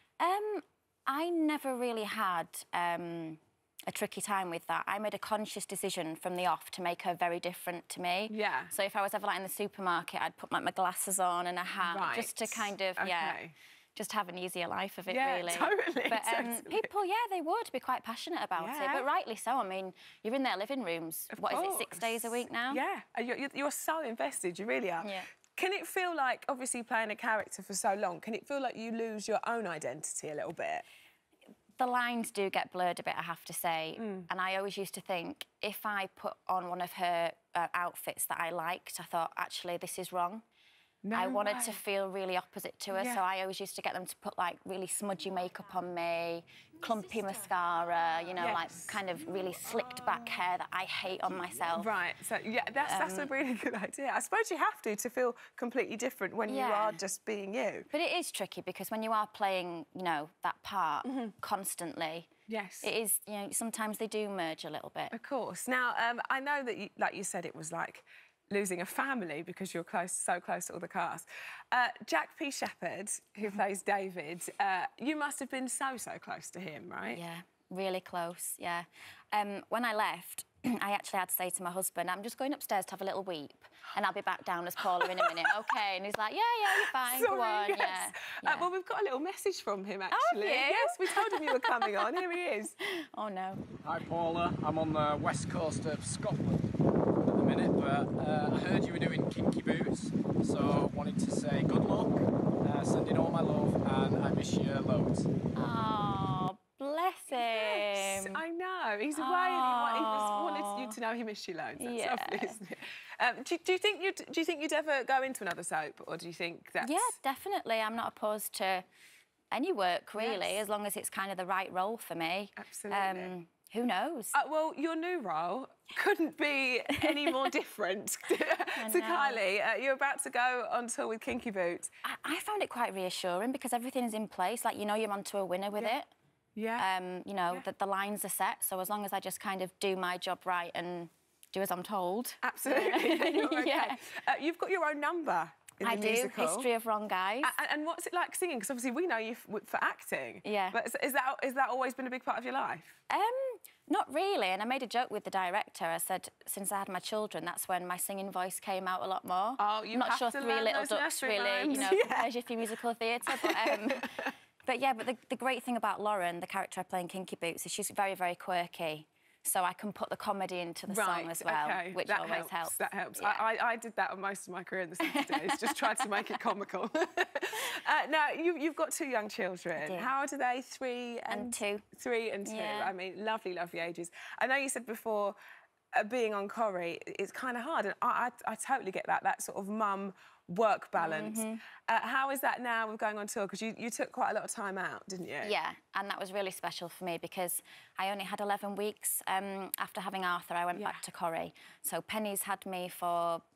Um, I never really had. Um, a tricky time with that. I made a conscious decision from the off to make her very different to me. Yeah. So if I was ever like in the supermarket, I'd put like my glasses on and a hat right. just to kind of okay. yeah just have an easier life of it, yeah, really. Totally, but um, totally. people, yeah, they would be quite passionate about yeah. it, but rightly so. I mean, you're in their living rooms. Of what course. is it, six days a week now? Yeah, you're, you're so invested. You really are. Yeah. Can it feel like, obviously, playing a character for so long, can it feel like you lose your own identity a little bit? The lines do get blurred a bit, I have to say. Mm. And I always used to think if I put on one of her uh, outfits that I liked, I thought, actually, this is wrong. No I wanted way. to feel really opposite to her, Yeah. so I always used to get them to put like really smudgy makeup on me, clumpy mascara, you know, Yes. like kind of really slicked back hair that I hate on myself. Right, so yeah, that's, that's a Um, really good idea. I suppose you have to to feel completely different when you are just being you. But it is tricky because when you are playing, you know, that part Mm-hmm. constantly, Yes. it is, you know, sometimes they do merge a little bit. Of course. Now, um, I know that, you, like you said, it was like losing a family because you're close, so close to all the cast. Uh, Jack P. Shepherd, who plays David, uh, you must have been so, so close to him, right? Yeah, really close, yeah. Um, when I left, I actually had to say to my husband, I'm just going upstairs to have a little weep and I'll be back down as Paula in a minute, OK? And he's like, yeah, yeah, you're fine, Sorry, go on, yes. yeah. Uh, well, we've got a little message from him, actually. you? Yes, we told him you were coming on. Here he is. Oh, no. Hi Paula, I'm on the west coast of Scotland at the minute, but uh, I heard you were doing Kinky Boots, so I wanted to say good luck, uh, sending all my love, and I miss you loads. Oh, bless Yes, him. I know. He's away and he, wa- he just wanted you to know he missed you loads. That's Yeah. lovely, isn't it? Um, do, do you think you'd do you think you'd ever go into another soap, or do you think that? Yeah, definitely. I'm not opposed to any work, really, Yes. as long as it's kind of the right role for me. Um, Absolutely. Who knows? Uh, well, your new role couldn't be any more different to. Kylie. Uh, you're about to go on tour with Kinky Boots. I, I found it quite reassuring because everything's in place. Like, you know, you're onto a winner with Yeah. it. Yeah. Um, you know, Yeah. that the lines are set. So as long as I just kind of do my job right and do as I'm told. Absolutely. you're okay. Yeah. Uh, you've got your own number I do. musical. History of Wrong Guys. A- And, what's it like singing? Because obviously we know you for acting. Yeah. But is, is that is that always been a big part of your life? Um, Not really, and I made a joke with the director. I said, since I had my children, that's when my singing voice came out a lot more. Oh, you I'm not have sure to Three Little Ducks really, rhymes. you know, Yeah. prepares you for musical theatre. But, um, but yeah, but the, the great thing about Lauren, the character I play in Kinky Boots, is she's very, very quirky. So I can put the comedy into the song as well, okay. which that always helps, That helps. Yeah. I, I, did that on most of my career in the 60s, just tried to make it comical. uh, now, you, you've got two young children. How old are they? Three and, And two. Three and two. Yeah. I mean, lovely, lovely ages. I know you said before, uh, being on Corrie, it's kind of hard, and I, I, I totally get that, that sort of mum work balance. Mm-hmm. Uh, how is that now with going on tour? Because you, you took quite a lot of time out, didn't you? Yeah, and that was really special for me because I only had 11 weeks um, after having Arthur. I went Yeah. back to Corrie. So Penny's had me for